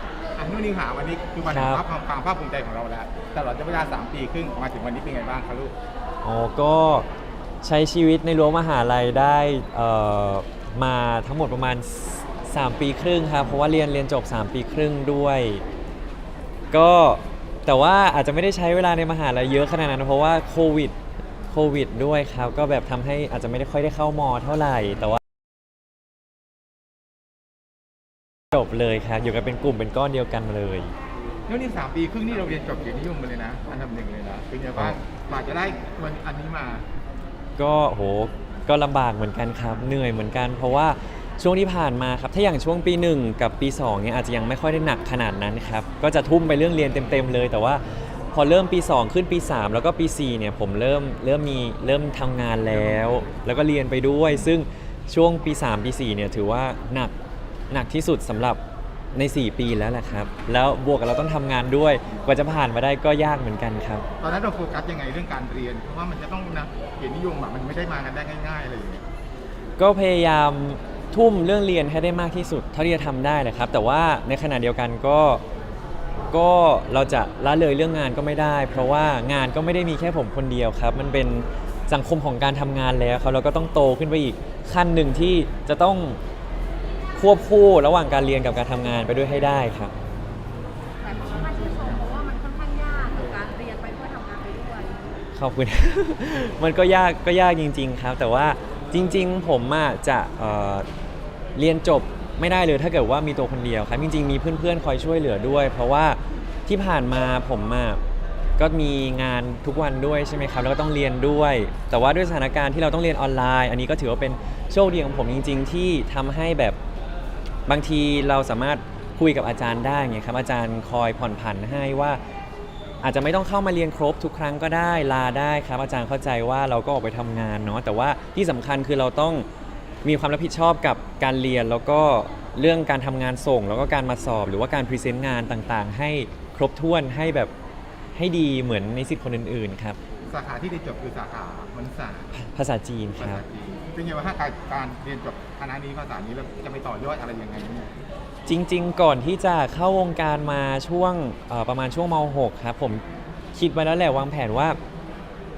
อันนู้นนี่หาวันนี้คือวันครับภาพความความภาคภูมิใจของเราแล้วตลอดเวลา3ปีครึ่งมาถึงวันนี้เป็นไงบ้างคะลูกอ๋อก็ใช้ชีวิตในรั้วมหาลัยได้เอ่อมาทั้งหมดประมาณ 3 ปีครึ่งครับเพราะว่าเรียนเรียนจบ 3 ปีครึ่งด้วย ก็แต่ว่าอาจจะไม่ได้ใช้เวลาในมหาลัยเยอะขนาดนั้น เพราะว่าโควิดโควิดด้วยครับ ก็แบบทำให้อาจจะไม่ได้ค่อยได้เข้ามอเท่าไหร่ แต่ว่า บเลยครับอยู่กันเป็นกลุ่มเป็นก้อนเดียวกันเลยแล้วนี่สามปีครึ่งนี่เราเรียนจบเกียรตินิยมมาเลยนะอันดับหนึ่งเลยนะเป็นไงบ้างกว่าจะได้วันอันนี้มา ก็โหก็ลำบากเหมือนกันครับ เหนื่อยเหมือนกัน เพราะว่าช่วงที่ผ่านมาครับ ถ้าอย่างช่วงปี 1 กับปี 2 เนี่ยอาจจะยังไม่ค่อยได้หนักขนาดนั้นครับ ก็จะทุ่มไปเรื่องเรียนเต็มๆเลย แต่ว่าพอเริ่มปี 2 ขึ้นปี 3 แล้วก็ปี 4 เนี่ยผมเริ่มเริ่มมีเริ่มทำงานแล้ว แล้วก็เรียนไปด้วย ซึ่งช่วงปี 3 ปี 4 เนี่ยถือว่าหนัก หนักที่สุดสำหรับใน 4 ปีแล้วแหละครับ แล้วบวกกับเราต้องทำงานด้วย กว่าจะผ่านมาได้ก็ยากเหมือนกันครับ ตอนนั้นเราโฟกัสยังไงเรื่องการเรียน เพราะว่ามันจะต้องนะเกียรตินิยมอะมันไม่ได้มากันได้ง่ายๆอะไรอย่างเงี้ยก็พยายามทุ่มเรื่องเรียนให้ได้มากที่สุด เท่าที่จะทำได้เลยครับ แต่ว่าในขณะเดียวกันก็ก็เราจะละเลยเรื่องงานก็ไม่ได้ เพราะว่างานก็ไม่ได้มีแค่ผมคนเดียวครับ มันเป็นสังคมของการทำงานแล้วครับเราก็ต้องโตขึ้นไปอีกขั้นหนึ่งที่จะต้อง ควบคู่ระหว่างการเรียนกับการทำงานไปด้วยให้ได้ครับ แต่เขาก็ชื่นชมเพราะว่ามันค่อนข้างยากกับการเรียนไปด้วยทำงานไปด้วยขอบคุณ มันก็ยากก็ยากจริง ๆ ครับ แต่ว่าจริง ๆ ผมอะจะเอ่อเรียนจบไม่ได้เลยถ้าเกิดว่ามีตัวคนเดียวครับจริง ๆ มีเพื่อนๆ คอยช่วยเหลือด้วย เพราะว่าที่ผ่านมาผมอะก็มีงานทุกวันด้วยใช่ไหมครับแล้วก็ต้องเรียนด้วย แต่ว่าด้วยสถานการณ์ที่เราต้องเรียนออนไลน์ อันนี้ก็ถือว่าเป็นโชคดีของผมจริง ๆ ที่ทำให้แบบ บางทีเราสามารถคุยกับอาจารย์ได้ไงครับอาจารย์คอยผ่อนผันให้ว่า อาจจะไม่ต้องเข้ามาเรียนครบทุกครั้งก็ได้ลาได้ครับ อาจารย์เข้าใจว่าเราก็ออกไปทำงานเนาะแต่ว่าที่สำคัญคือเราต้องมีความรับผิดชอบกับการเรียนแล้วก็เรื่องการทำงานส่ง แล้วก็การมาสอบ หรือว่าการพรีเซนต์งานต่างๆ ให้ครบถ้วนให้แบบให้ดีเหมือนในสิทธิ์คนอื่นๆครับสาขาที่ได้จบคือสาขามนุษยศาสตร์ภาษาจีนคภารัษาบจีน เป็นไงว่าถ้าการการเรียนจบคณะนี้ภาษานี้แล้วจะไปต่อยอดอะไรยังไงเนี่ยจริง ๆ ก่อนที่จะเข้าวงการมาช่วงเอ่อประมาณช่วงม .6 ครับผมคิดไว้แล้วแหละวางแผนว่า